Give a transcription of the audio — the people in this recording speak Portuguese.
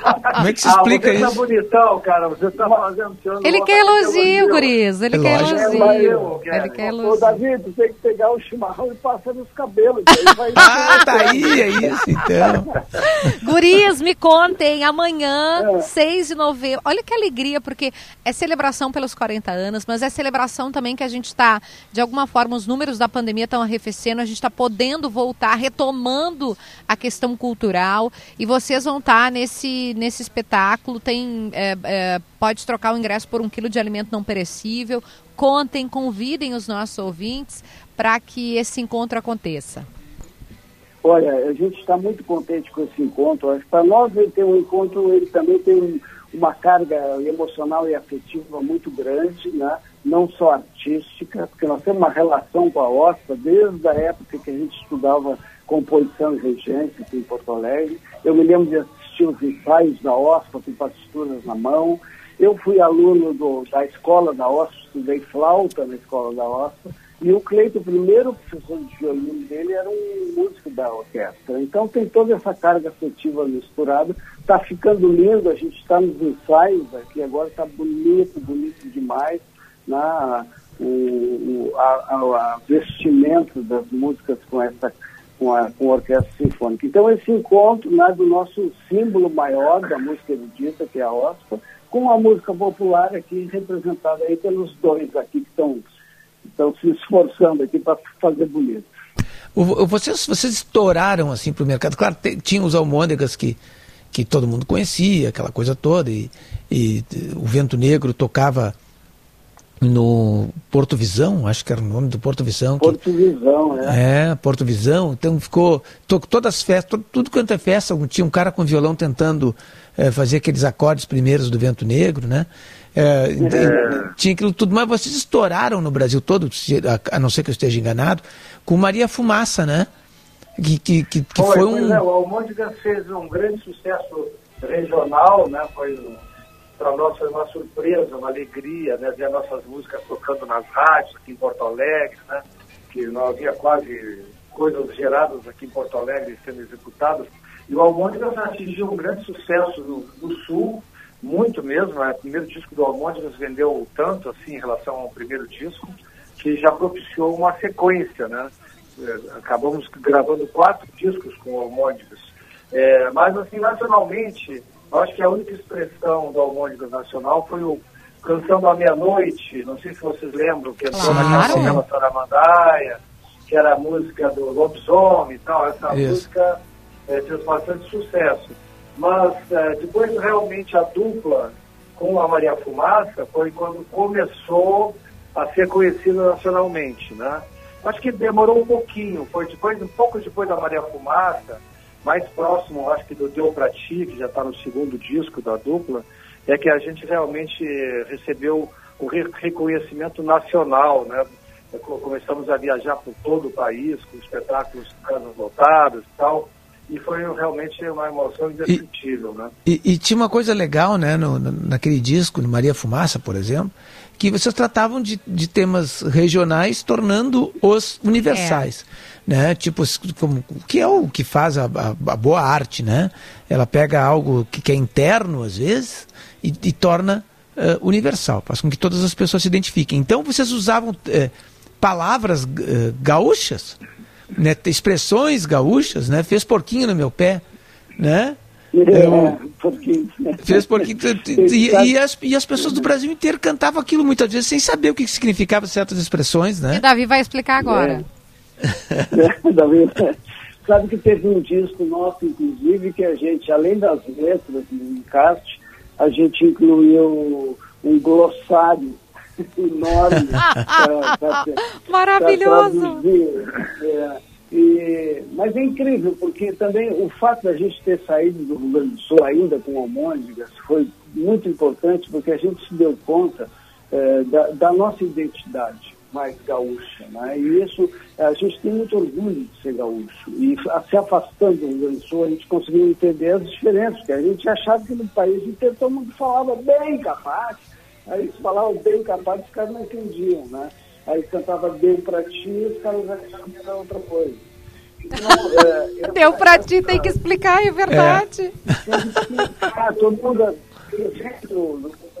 Como é que se explica ah, você isso? tá bonitão, cara. Você tá fazendo Ele quer elogio, Guriz. Ele É quer lógico. elogio. É, Ele quer Ô, elogio. Davi, tu tem que pegar o chimarrão e passar nos cabelos. que aí vai Ah, tá aí, é isso então. Gurias, me contem, amanhã, É. 6 de novembro. Olha que alegria, porque é celebração pelos 40 anos, mas é celebração também que a gente está, de alguma forma, os números da pandemia estão arrefecendo, a gente está podendo voltar, retomando a questão cultural. E vocês vão estar nesse, nesse espetáculo. Tem, é, é, pode trocar o ingresso por um quilo de alimento não perecível. Contem, convidem os nossos ouvintes para que esse encontro aconteça. Olha, a gente está muito contente com esse encontro. Para nós ele tem um encontro, ele também tem um- uma carga emocional e afetiva muito grande, né? não só artística, porque nós temos uma relação com a OSPA desde a época que a gente estudava composição e regência aqui em Porto Alegre. Eu me lembro de assistir os ensaios da OSPA com partituras na mão. Eu fui aluno do- da escola da OSPA, estudei flauta na escola da OSPA, e o Cleito, o primeiro professor de violino dele, era um músico da orquestra. Então tem toda essa carga afetiva misturada. Está ficando lindo, a gente está nos ensaios aqui, agora está bonito, bonito demais. Na, o, o, a, a, a vestimento das músicas com essa com a, com a orquestra sinfônica. Então esse encontro né, do nosso símbolo maior da música erudita, que é a OSPA, com a música popular aqui representada aí pelos dois aqui que estão estão se esforçando aqui para fazer bonito. Vocês, vocês estouraram assim para o mercado. Claro, tinha os almôndegas que, que todo mundo conhecia, aquela coisa toda, e, e, eh, o Vento Negro tocava no Porto Visão, acho que era o nome do Porto Visão. que- Porto Visão, é. é, Porto Visão. Então ficou. to- todas as festas, to- tudo quanto é festa, tinha um cara com violão tentando eh, fazer aqueles acordes primeiros do Vento Negro, né? Eh, É. Tinha aquilo tudo, mas vocês estouraram no Brasil todo, a, não ser que eu esteja enganado, com Maria Fumaça, né? Que, que, que, que Foi, foi um. é, o Almôndegas fez um grande sucesso regional, né? Foi para nós foi uma surpresa, uma alegria, né? Ver nossas músicas tocando nas rádios aqui em Porto Alegre, né? Que não havia quase coisas geradas aqui em Porto Alegre sendo executadas. E o Almôndegas atingiu um grande sucesso no, no Sul, muito mesmo. né? O primeiro disco do Almôndegas vendeu tanto assim em relação ao primeiro disco, que já propiciou uma sequência, né? Eh, Acabamos gravando quatro discos com o Almôndegas. É, mas, assim, nacionalmente, eu acho que a única expressão do Almôndegas Nacional foi o Canção da Meia-Noite. Não sei se vocês lembram, que entrou naquela Claro. novela Saramandaia, que era a música do Lobisomem e tal. Essa Isso. música eh, fez bastante sucesso. Mas eh, depois, realmente, a dupla com a Maria Fumaça foi quando começou a ser conhecida nacionalmente, né? Acho que demorou um pouquinho, foi depois, um pouco depois da Maria Fumaça, mais próximo, acho que do Deu Pra Ti, que já está no segundo disco da dupla, é que a gente realmente recebeu o re- reconhecimento nacional, né? Co- Começamos a viajar por todo o país, com espetáculos casas lotadas e tal, e foi realmente uma emoção indescritível, né? E, e tinha uma coisa legal, né, no, no- naquele disco, no Maria Fumaça, por exemplo, que vocês tratavam de, de temas regionais, tornando os universais. Né? Tipo, como, que é o que faz a, a- a boa arte, né? Ela pega algo que, que é interno, às vezes, e, e torna eh, universal, faz com que todas as pessoas se identifiquem. Então, vocês usavam eh, palavras eh, gaúchas, né? expressões gaúchas, né? Fez porquinho no meu pé, né? Eu- porque... Fez porque. E, e as, e as pessoas do Brasil inteiro cantavam aquilo muitas vezes sem saber o que significava certas expressões, né? E Davi vai explicar agora. É, Davi, Sabe que teve um disco nosso, inclusive, que a gente, além das letras do encarte, a gente incluiu um glossário enorme. pra Maravilhoso. É, e- mas é incrível, porque também o fato da gente ter saído do Rio Grande do Sul ainda com Almôndegas foi muito importante, porque a gente se deu conta eh, da, da nossa identidade mais gaúcha. Né? E isso, a gente tem muito orgulho de ser gaúcho. E se afastando do Rio Grande do Sul, a gente conseguiu entender as diferenças, porque a gente achava que no país inteiro todo mundo falava bem capaz. Aí eles falavam bem capaz, os caras não entendiam, né? Aí cantava bem pra ti, os caras achavam que era outra coisa. Então, é, Deu pra ti, tem que explicar, é verdade. ah, todo mundo